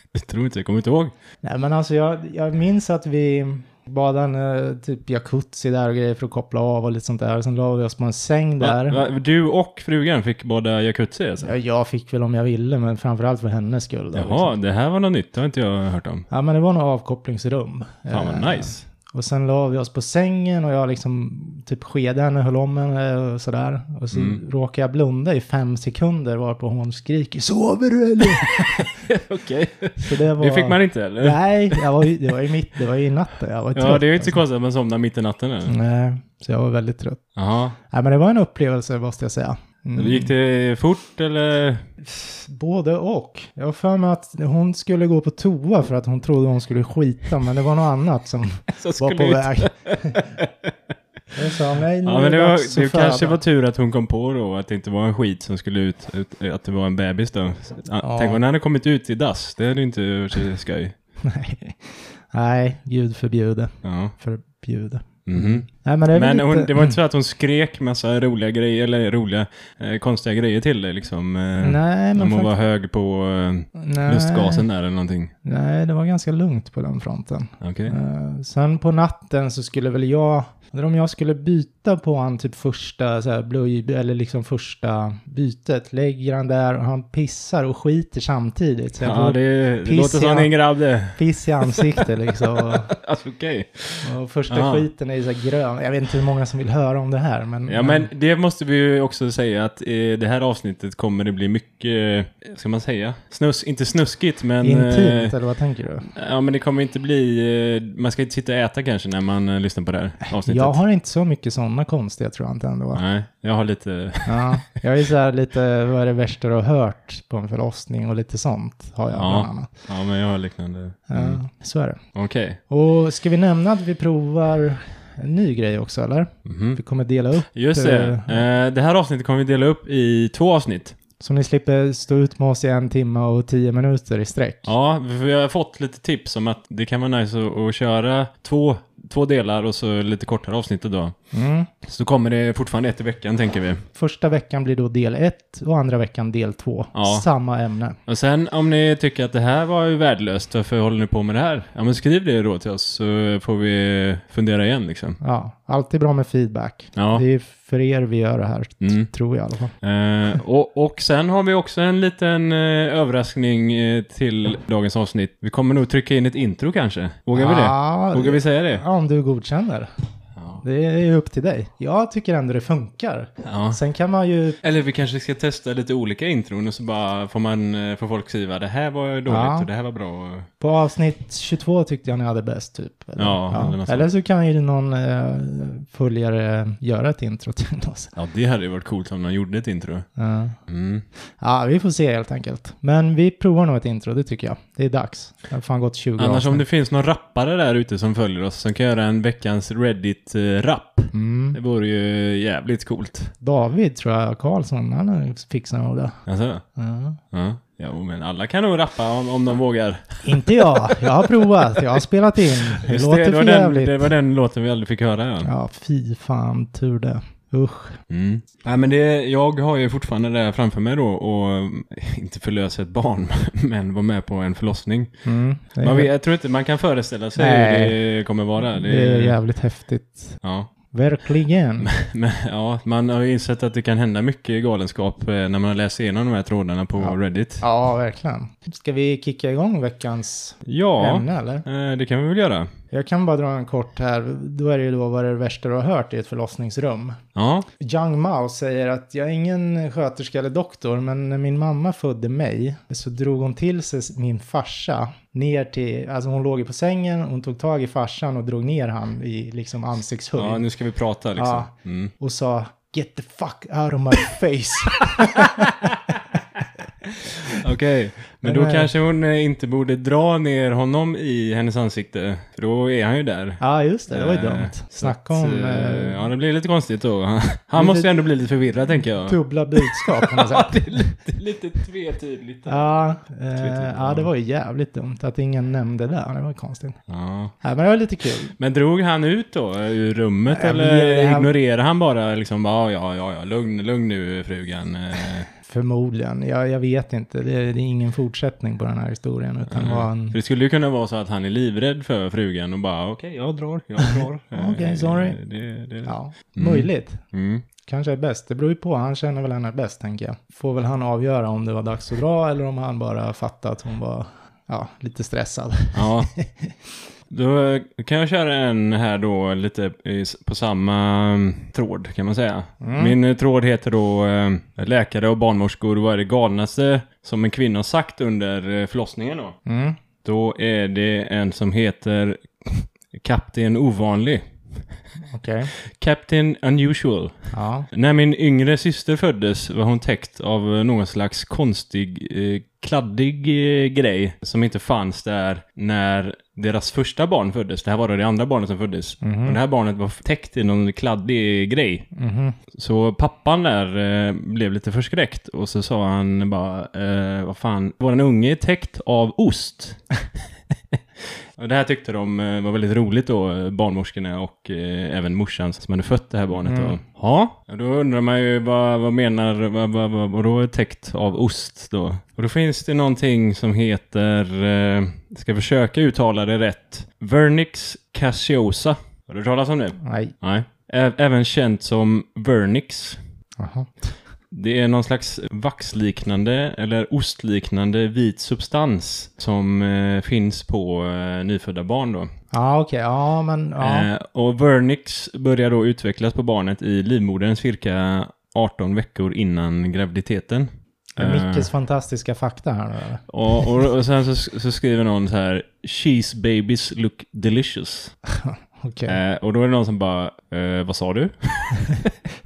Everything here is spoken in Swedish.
det tror inte jag. Kommer inte ihåg. Nej men alltså jag, jag minns att vi badade en eh, typ jacuzzi där och grejer för att koppla av och lite sånt där. Sen la vi oss på en säng där. Va, va, du och frugan fick båda jacuzzi alltså? Ja, jag fick väl om jag ville men framförallt för hennes skull. Då, liksom. Jaha, det här var något nytt. Det har inte jag hört om. Ja men det var nog avkopplingsrum. Fan Eh, vad nice. Och sen la vi oss på sängen och jag liksom typ skedde henne, höll om henne och sådär. Och så Mm. råkade jag blunda i fem sekunder varpå hon skriker “Sover du eller?” Okej. Så det var... Det fick man inte eller? Nej, jag var ju, det var ju mitt, det var ju i natten. Jag var Ja, trött, det är ju inte alltså. så konstigt att man somnar mitt i natten Mm. eller? Nej, så jag var väldigt trött. Jaha. Nej, men det var en upplevelse måste jag säga. Mm. Gick det fort eller? Både och. Jag har för mig att hon skulle gå på toa för att hon trodde hon skulle skita, men det var något annat som Så var på ut. väg. Jag sa nej, nu Ja, är men det, dags att var, det föda." kanske var tur att hon kom på då att det inte var en skit som skulle ut, ut att det var en bebis då. Ja. Tänk om den hade kommit ut i dass, det hade ju inte varit så skoj. Nej. Nej, gud förbjude. Ja. Förbjude. Mhm. Nej, men det är väl Men lite... hon, det var inte så att hon skrek massa roliga grejer, eller roliga, eh, konstiga grejer till dig liksom. Eh, Nej, men om hon fakt- var hög på eh, Nej. lustgasen där eller någonting. Nej, det var ganska lugnt på den fronten. Okej. Eh, sen på natten så skulle väl jag, eller om jag skulle byta på han typ första så här, blöj, eller liksom första bytet, lägger han där och han pissar och skiter samtidigt. Så jag Ja, får det, det piss låter i som an- en grabb det. piss i ansiktet liksom. Och, Alltså okej. och första Ah. skiten är ju så här grön. Jag vet inte hur många som vill höra om det här, men... Ja men det måste vi ju också säga att eh, det här avsnittet kommer det bli mycket, eh, ska man säga? Snus, inte snuskigt men... eh, Intimt, eller vad tänker du? Ja men det kommer inte bli, eh, man ska inte sitta och äta kanske när man eh, lyssnar på det här avsnittet. Jag har inte så mycket sådana konstiga tror jag inte ändå. Nej, jag har lite, Ja, jag är så här lite, vad är det värsta du har hört på en förlossning och lite sånt har jag Ja. Mm. bland annat. ja men jag har liknande. Ja, Så är det. Okej. Och ska vi nämna att vi provar en ny grej också eller? Mhm. Vi kommer dela upp. Just det, eh, det här avsnittet kommer vi dela upp i två avsnitt. Så ni slipper stå ut med oss i en timme och tio minuter i sträck. Ja, för vi har fått lite tips om att det kan vara nice att, att köra två, två delar och så lite kortare avsnittet då. Mm. Så kommer det fortfarande ett i veckan tänker vi. Första veckan blir då del ett och andra veckan del två. Ja. Samma ämne. Och sen om ni tycker att det här var ju värdelöst, varför håller ni på med det här? Ja men skriv det då till oss så får vi fundera igen liksom. Ja, alltid bra med feedback. Ja. Det är för er vi gör det här, t- Mm. tror jag i alla fall. Eh, och, och sen har vi också en liten eh, överraskning eh, till dagens avsnitt. Vi kommer nog trycka in ett intro kanske. Vågar vi det? Ja, Vågar vi säga det? Ja, om du godkänner. Ja. Det är ju upp till dig. Jag tycker ändå det funkar. Ja. Sen kan man ju... Eller vi kanske ska testa lite olika intron och så bara får, man, eh, får folk skriva det här var dåligt Ja. och det här var bra. På avsnitt 22 tyckte jag ni hade bäst typ. Eller, Ja, eller något sånt. eller så kan ju någon eh, följare göra ett intro till oss. Ja, det hade ju varit coolt om någon gjorde ett intro. Ja. Mm. ja, vi får se helt enkelt. Men vi provar nog ett intro, det tycker jag. Det är dags. Det har fan gått 20 Annars avsnitt. om det finns någon rappare där ute som följer oss som kan göra en veckans Reddit-rapp Mm. Det vore ju jävligt coolt. David tror jag Karlsson, han har fixat nog det. Alltså, Ja. ja. ja, men alla kan nog rappa om, om de vågar. Inte jag. Jag har provat. Jag har spelat in. Det Just låter det, var för den, jävligt. det var den låten vi aldrig fick höra. Ja. Ja, fy fan. Tur det. Usch. Mm. Nej, men det, jag har ju fortfarande det här framför mig då och mm, inte förlösa ett barn, men vara med på en förlossning. Mm. Det, är, Man vet, jag tror inte man kan föreställa sig hur Nej. det kommer vara. Det, det är jävligt häftigt. ja. Verkligen. Men, ja, man har ju insett att det kan hända mycket galenskap eh, när man har läst igenom de här trådarna på Ja. Reddit. Ja, verkligen. Ska vi kicka igång veckans Ja, ämne eller? eh, det kan vi väl göra. Jag kan bara dra en kort här. Då är det ju då vad det värsta du har hört i ett förlossningsrum. Ja, Young Mao säger att jag är ingen sköterska eller doktor, men när min mamma födde mig så drog hon till sig min farsa ner till, alltså hon låg ju på sängen, hon tog tag i farsan och drog ner han i liksom ansiktshöjd ja nu ska vi prata liksom. Ja. Mm. och sa Get the fuck out of my face. Okej, men då Men, eh, kanske hon eh, inte borde dra ner honom i hennes ansikte, för då är han ju där. ja, just det, det var ju Eh, dumt. så Snacka att, om eh, eh, Ja, det blir lite konstigt då. Han måste ju ändå bli lite förvirrad tänker jag. dubbla budskap på något sätt. det är lite, lite tvetydigt. Ja. Ja, Twitter, eh, ja, det var ju jävligt dumt att ingen nämnde det. Det var konstigt. Ja. Ja, men det var lite kul. Men drog han ut då eh, ur rummet Ja, men eller det- han- ignorerade han bara liksom bara, ja, ja, ja, lugn, lugn nu frugan. eh. Förmodligen. Jag, jag vet inte. Det, det är ingen fortsättning på den här historien. Utan Mm. det var en... För det skulle ju kunna vara så att han är livrädd för frugan och bara okej, jag drar, jag drar. Eh, Okej, sorry. Det, det, Ja, Mm. möjligt. Mm. Kanske är bäst. Det beror ju på. Han känner väl henne bäst, tänker jag. Får väl han avgöra om det var dags att dra eller om han bara fattade att hon var ja, lite stressad. Ja. Då kan jag köra en här då lite i- på samma mm, tråd kan man säga. Mm. Min eh, tråd heter då eh, Läkare och barnmorskor, vad är det galnaste som en kvinna har sagt under eh, förlossningen då? Mm. Då är det en som heter Kapten Ovanlig. Okej. Captain Unusual. Ja. När min yngre syster föddes var hon täckt av eh, någon slags konstig, eh, kladdig eh, grej som inte fanns där när deras första barn föddes. Det här var då det andra barnet som föddes. Och det här barnet var täckt i någon kladdig grej. Mhm. Så pappan där eh, blev lite förskräckt och så sa han bara, eh, vad fan, våran unge är täckt av ost. Och det här tyckte de eh, var väldigt roligt då, eh, barnmorskorna och eh, även morsan som hade fött det här barnet. Då. Ja, och då undrar man ju vad, vad menar, vad, vad, vad, vad då är täckt av ost då? Och då finns det någonting som heter, eh, ska försöka uttala det rätt, Vernix cassiosa. Har du hört talas om det? Nej. Nej. Ä- Även känt som Vernix. Jaha. Det är någon slags vaxliknande eller ostliknande vit substans som eh, finns på eh, nyfödda barn då. Ja, okej. Ja, men ja. Eh, och Vernix börjar då utvecklas på barnet i livmodern cirka 18 veckor innan graviditeten. Är eh. Mickes fantastiska fakta här nu eller? Och, och, och sen så, så skriver någon så här Cheese babies look delicious. Okej. Eh, och då är det någon som bara, eh, vad sa du?